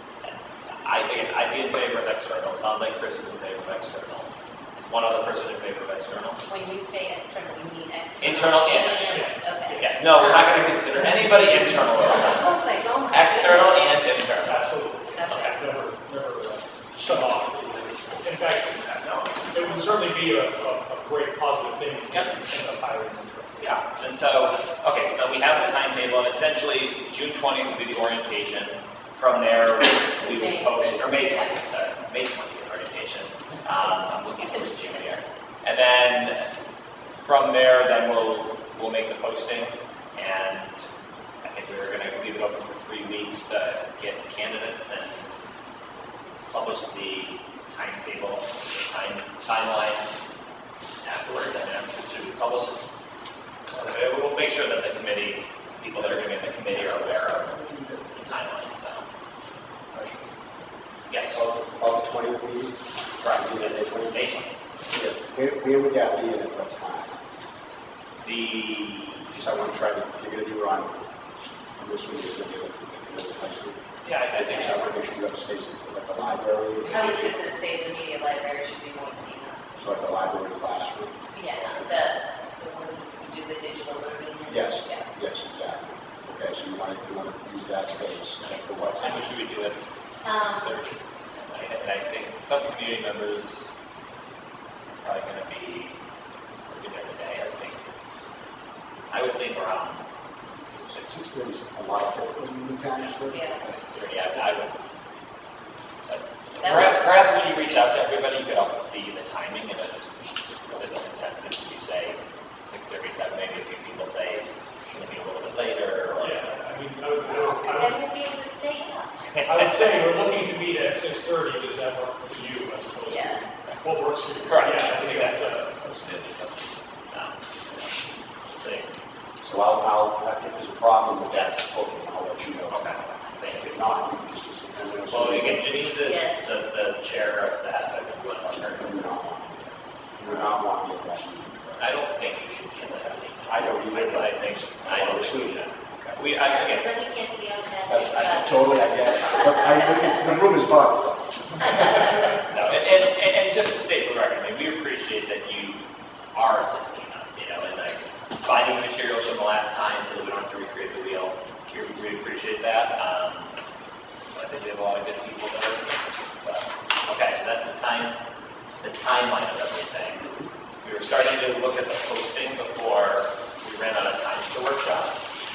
and I think, I'd be in favor of external, It sounds like Chris is in favor of external. Is one other person in favor of external? When you say external, you mean external? Internal and external. Okay. Yes, no, we're not gonna consider anybody internal at all. I was like, oh my goodness. External and know, internal. absolutely. That's Okay, Never, never uh, shut off. In fact, No, it would certainly be a, a, a great positive thing if you Yep. end up hiring an internal. Yeah, and so, okay, so now we have the timetable, and essentially, June twentieth will be the orientation. From there, we will May. post, or May twentieth, sorry, May twentieth orientation. Um, I'm looking for this June here. And then, from there, then we'll, we'll make the posting, and I think we were gonna leave it open for three weeks to get candidates and publish the timetable, time, timeline afterward, and then should we publish it uh, We'll make sure that the committee, people that are going to be in the committee are aware of the timeline, so. Yes, Of, of 20 of these? right, we did it for May. Yes. Where, where would that be and at what time? The, Just I want to try to, you're going to do Ron. And this one is going to be the middle high school. yeah, I- I think So I so. want to make sure you have a space that's like the library, I was just gonna say the media library should be more than enough. so like the library classroom. Yeah, the, the one you do the digital learning. and- Yes, Yeah. yes, exactly. Okay, so you want to, you want to use that space and for what Time time? should we do it? Um, Six thirty. And I think some community members are probably going to be working every day, I think. I would think around six, Six thirty is a lot of typical meeting times for. Yeah. six thirty, I I would. That Perhaps, was- perhaps when you reach out to everybody, you could also see the timing and if there's a consensus, if you say six thirty, seven, maybe a few people say it's gonna be a little bit later or. Yeah, I mean, I would, I would, Because I that would, could be the state law. I would say we're looking to meet at six thirty, does that work for you as opposed Yeah. to what works for you? Correct. Yeah, I think that's uh, a, So, see, So I'll, I'll, if there's a problem with that, okay, I'll let you know. okay, thank you. If not, we can just assume. Well, again, Janine's the, Yes. the, the chair of that, so I think you want to I learn. do not want, I do not want to rush I don't think you should be in the heavy. I don't either. But I think, I don't think you should. We, I, Yeah, again, because then you can't see on that. That's, I big, uh, totally, I get it. But I, but it's, the room is bugged. No, and, and, and and just to state for the record, I mean, we appreciate that you are assisting us, you know, and like finding materials from the last time so that we don't have to recreate the wheel. We, we appreciate that. Um, so I think we have a lot of good people that are, but, okay, so that's the time, the timeline of everything. We were starting to look at the posting before we ran out of time for the workshop.